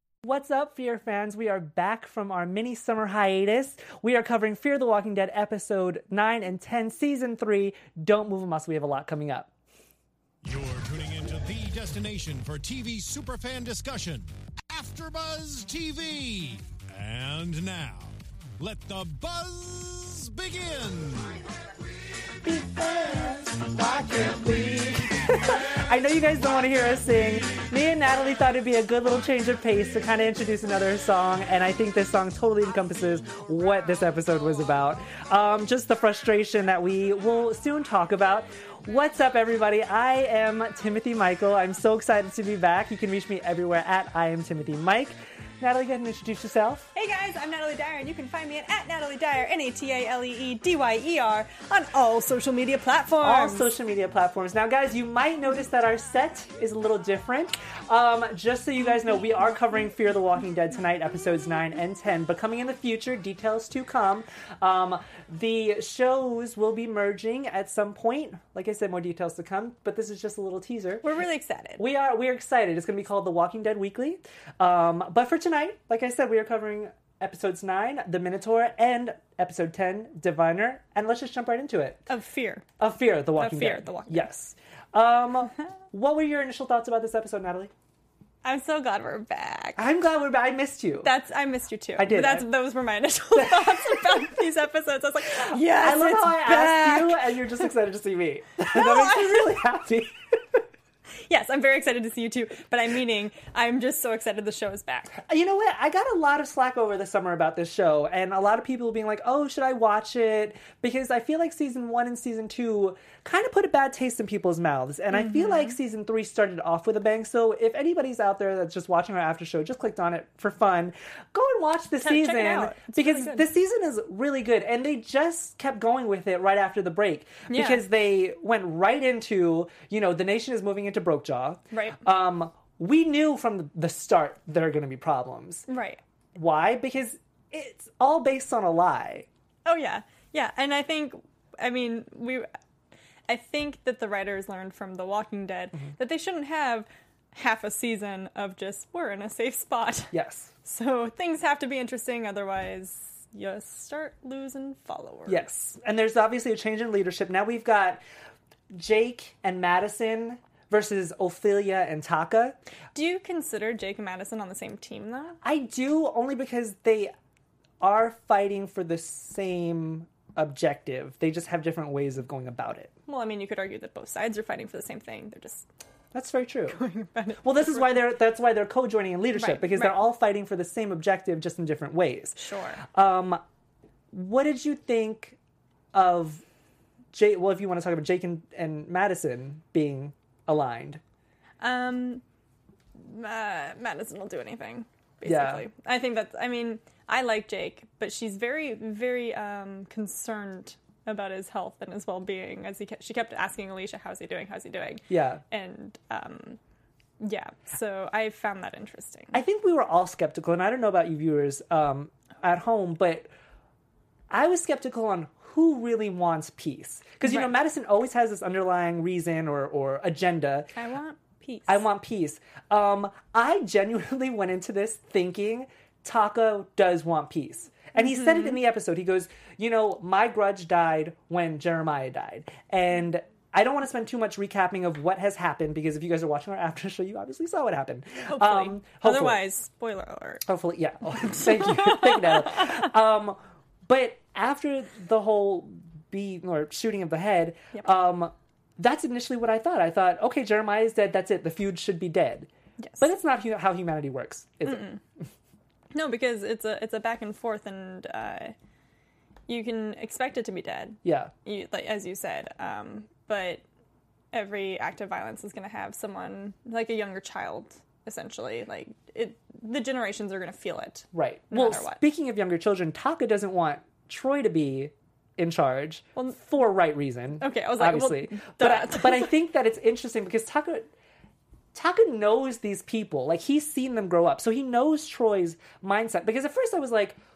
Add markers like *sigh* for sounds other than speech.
What's up, Fear fans? We are back from our mini summer hiatus. We are covering Fear the Walking Dead episode 9 and 10, season 3. Don't move a muscle. We have a lot coming up. You're tuning into the destination for TV superfan discussion, AfterBuzz TV. And now, let the buzz begin. *laughs* I know you guys don't want to hear us sing. Me and Natalee thought it'd be a good little change of pace to kind of introduce another song, and I think this song totally encompasses what this episode was about. Um, just the frustration that we will soon talk about. What's up, everybody? I am Timothy Michael. I'm so excited to be back. You can reach me everywhere at I am Timothy Mike. Natalee, go ahead and introduce yourself. Guys, I'm Natalee Dyer, and you can find me at, at Natalee Dyer, N A T A L E E D Y E R, on all social media platforms. all social media platforms. Now, guys, you might notice that our set is a little different. Um, just so you guys know, we are covering Fear the Walking Dead tonight, episodes 9 and 10. But coming in the future, details to come. Um, the shows will be merging at some point. Like I said, more details to come. But this is just a little teaser. We're really excited. We are we're excited. It's going to be called The Walking Dead Weekly. Um, but for tonight, like I said, we are covering episodes 9, The Minotaur, and episode 10, Diviner. And let's just jump right into it. of fear. Of Fear, The Walking Fear, Dead. The Walking Dead. yes. Um, *laughs* what were your initial thoughts about this episode, Natalee? I'm so glad we're back. I'm glad we're back. I missed you. That's I missed you too. I did. But that's I- those were my initial *laughs* thoughts about these episodes. I was like, yes, I love it's how I back. asked you and you're just excited to see me. *laughs* that makes me really happy. Yes, I'm very excited to see you too. But I'm meaning I'm just so excited the show is back. You know what? I got a lot of slack over the summer about this show, and a lot of people being like, "Oh, should I watch it?" Because I feel like season one and season two kind of put a bad taste in people's mouths, and I feel like mm-hmm. season three started off with a bang. So if anybody's out there that's just watching our after show, just clicked on it for fun, go watch the check season. Because really this season is really good, and they just kept going with it right after the break Yeah. because they went right into you know the nation is moving into Brokejaw, Right. Um, we knew from the start there are going to be problems. Right. Why? Because it's all based on a lie. Oh yeah, yeah, and I think, I mean, we, I think that the writers learned from The Walking Dead Mm-hmm. that they shouldn't have half a season of just we're in a safe spot. *laughs* Yes. So things have to be interesting, otherwise you start losing followers. Yes. And there's obviously a change in leadership. Now we've got Jake and Madison versus Ophelia and Taka. Do you consider Jake and Madison on the same team though? I do only because they are fighting for the same objective. They just have different ways of going about it. Well, I mean, you could argue that both sides are fighting for the same thing. They're just That's very true. *laughs* Well, this is why they're that's why they're co-joining in leadership Right, because they're all fighting for the same objective just in different ways. sure. Um, what did you think of Jake? Well, if you want to talk about Jake and, and Madison being aligned, Um, uh, Madison will do anything. Yeah. Basically, I think that's. I mean, I like Jake, but she's very, very um, concerned about his health and his well-being. As he kept, she kept asking Alicia, "How's he doing? How's he doing?" yeah, And um, yeah, so I found that interesting. I think we were all skeptical, and I don't know about you viewers um, at home, but I was skeptical on who really wants peace because you know Madison always has this underlying reason or or agenda. I want peace. I want peace. Um, I genuinely went into this thinking Taka does want peace. And he said it in the episode. He goes, You know, my grudge died when Jeremiah died. And I don't want to spend too much recapping of what has happened because if you guys are watching our after show, you obviously saw what happened. Hopefully. Um, hopefully. Otherwise, spoiler alert. Hopefully, yeah. *laughs* Thank you. Thank you. Um, but after the whole beat or shooting of the head, Yep. um, that's initially what I thought. I thought, okay, Jeremiah is dead. That's it. The feud should be dead. Yes. But that's not how humanity works, is it? No, because it's a it's a back and forth, and uh, you can expect it to be dead. Yeah. you, like as you said. Um, but every act of violence is going to have someone like a younger child essentially. Like it, the generations are going to feel it. Right. No well, speaking of younger children, Taka doesn't want Troy to be in charge for right reason. Okay, I was like, well, obviously, but I, but I think that it's interesting because Taka Taka knows these people. Like he's seen them grow up, so he knows Troy's mindset. Because at first I was like.